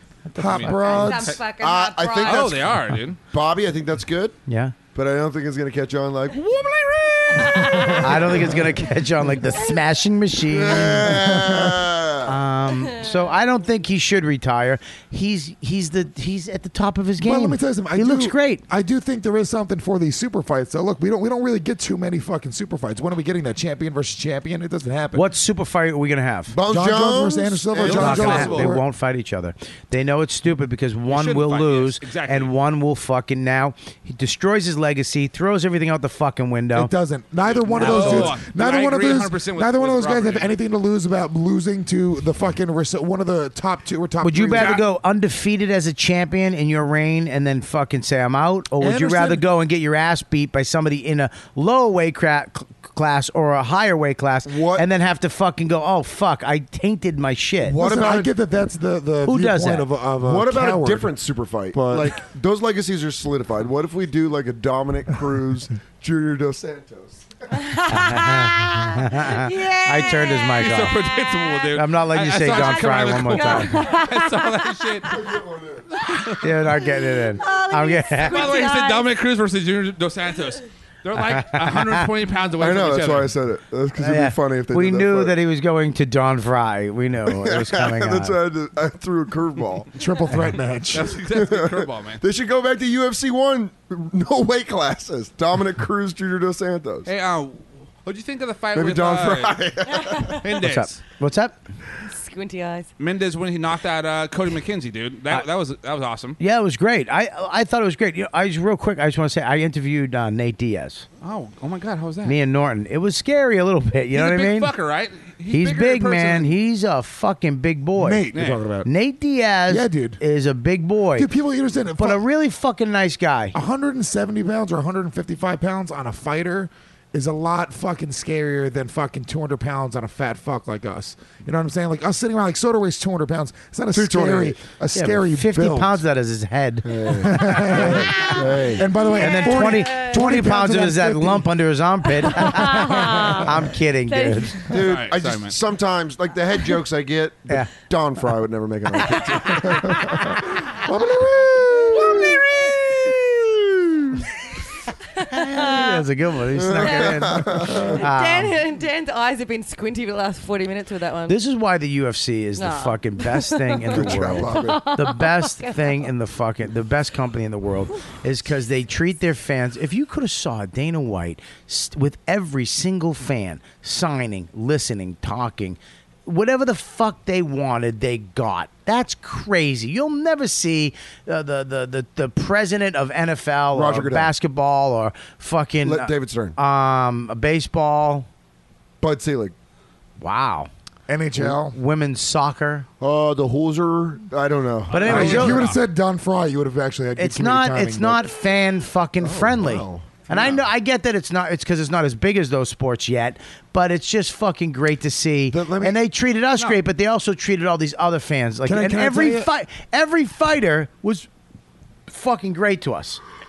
What the Hot fuck? broads. Some fucking Uh, I think Oh, that's, dude. Bobby, I think that's good. Yeah. But I don't think it's going to catch on like, I don't think it's gonna catch on like the smashing machine. um, so I don't think he should retire. He's he's the he's at the top of his game. Well, let me tell you something. I he do, looks great. I do think there is something for these super fights. So look, we don't we don't really get too many fucking super fights. When are we getting that champion versus champion? It doesn't happen. What super fight are we gonna have? Bones John Jones Jones versus Anderson Silva, and It's John not gonna Jones. happen. They won't fight each other. They know it's stupid because one shouldn't will fight, yes, lose exactly. and one will fucking now. He destroys his legacy, throws everything out the fucking window. It doesn't. Neither one of those No. dudes. Dude, Neither I one of agree those. 100% with- neither one of with those guys Robert have anything to lose about losing to the fucking res- one of the top two or top. Would you three. rather go undefeated as a champion in your reign and then fucking say I'm out, or would you Anderson- rather go and get your ass beat by somebody in a lower weight cra- c- class or a higher weight class, and then have to fucking go, oh fuck, I tainted my shit. What about? I get that. That's the the Who does viewpoint that? Of, a- of a what about coward. a different super fight? But- like those legacies are solidified. What if we do like a Dominic Cruz, Junior Dos Santos? I turned his mic You're so off. predictable, dude. I'm not letting you I- I say saw Don you come Fry out of one more the corner. time. I saw that shit. You're not getting it in. Oh, I'm getting. By the way, he said Dominic Cruz versus Junior Dos Santos. They're like 120 pounds away I know. from each That's other. why I said it. That's because it'd Yeah. be funny if they. we did knew that, that he was going to Don Fry. We knew it was coming that's on. why I, did- I threw a curveball. Triple threat match. That's exactly a curveball, man. They should go back to UFC one. No weight classes. Dominic Cruz, Junior Dos Santos. Hey, um, what'd you think of the fight Maybe with Don uh, Mendez? What's up? What's up? Squinty eyes. Mendez when he knocked out uh, Cody McKenzie, dude. That, that was that was awesome. Yeah, it was great. I I thought it was great. You know, I just real quick. I just want to say I interviewed uh, Nate Diaz. Oh, oh my God, how was that? Me and Norton. It was scary a little bit. You He's know a what I big mean? fucker, right? He's He's, bigger in big, person man. He's a fucking big boy. Nate, you're Yeah. talking about. Nate Diaz. Yeah, dude. is a big boy. Dude, people understand it. but a really fucking nice guy. 170 pounds or 155 pounds on a fighter is a lot fucking scarier than fucking 200 pounds on a fat fuck like us. You know what I'm saying? Like us sitting around like soda weighs 200 pounds. It's not a scary, a Yeah, scary but Fifty build. pounds of that is his head. And by the way, and then 20, 20 pounds of it is that lump under his armpit. I'm kidding, dude. Dude, All right, I sorry, just man. sometimes like the head jokes I get. but Don Fry would never make an. That's a good one. He snuck it in. Um, Dan, Dan's eyes have been squinty for the last 40 minutes with that one. this is why the UFC is the No. fucking best thing in the Good job, world. Bobby. The best thing in the fucking the best company in the world is because they treat their fans. If you could have saw Dana White st- with every single fan signing, listening, talking, whatever the fuck they wanted, they got. That's crazy. You'll never see uh, the, the the the president of NFL Roger or Goodell. basketball or fucking Let David Stern. um baseball. Bud Selig. Wow. NHL. women's soccer. Uh, the Hoser. I don't know. But anyways, if you'll- you would have said Don Fry, you would have actually had. good It's comedic not. timing, Oh, it's but- not fan fucking friendly. And I know I get that it's not. It's because it's not as big as those sports yet. But it's just fucking great to see. and they treated us No. great, but they also treated all these other fans like. Can I- and can I tell every you- fight, every fighter was fucking great to us.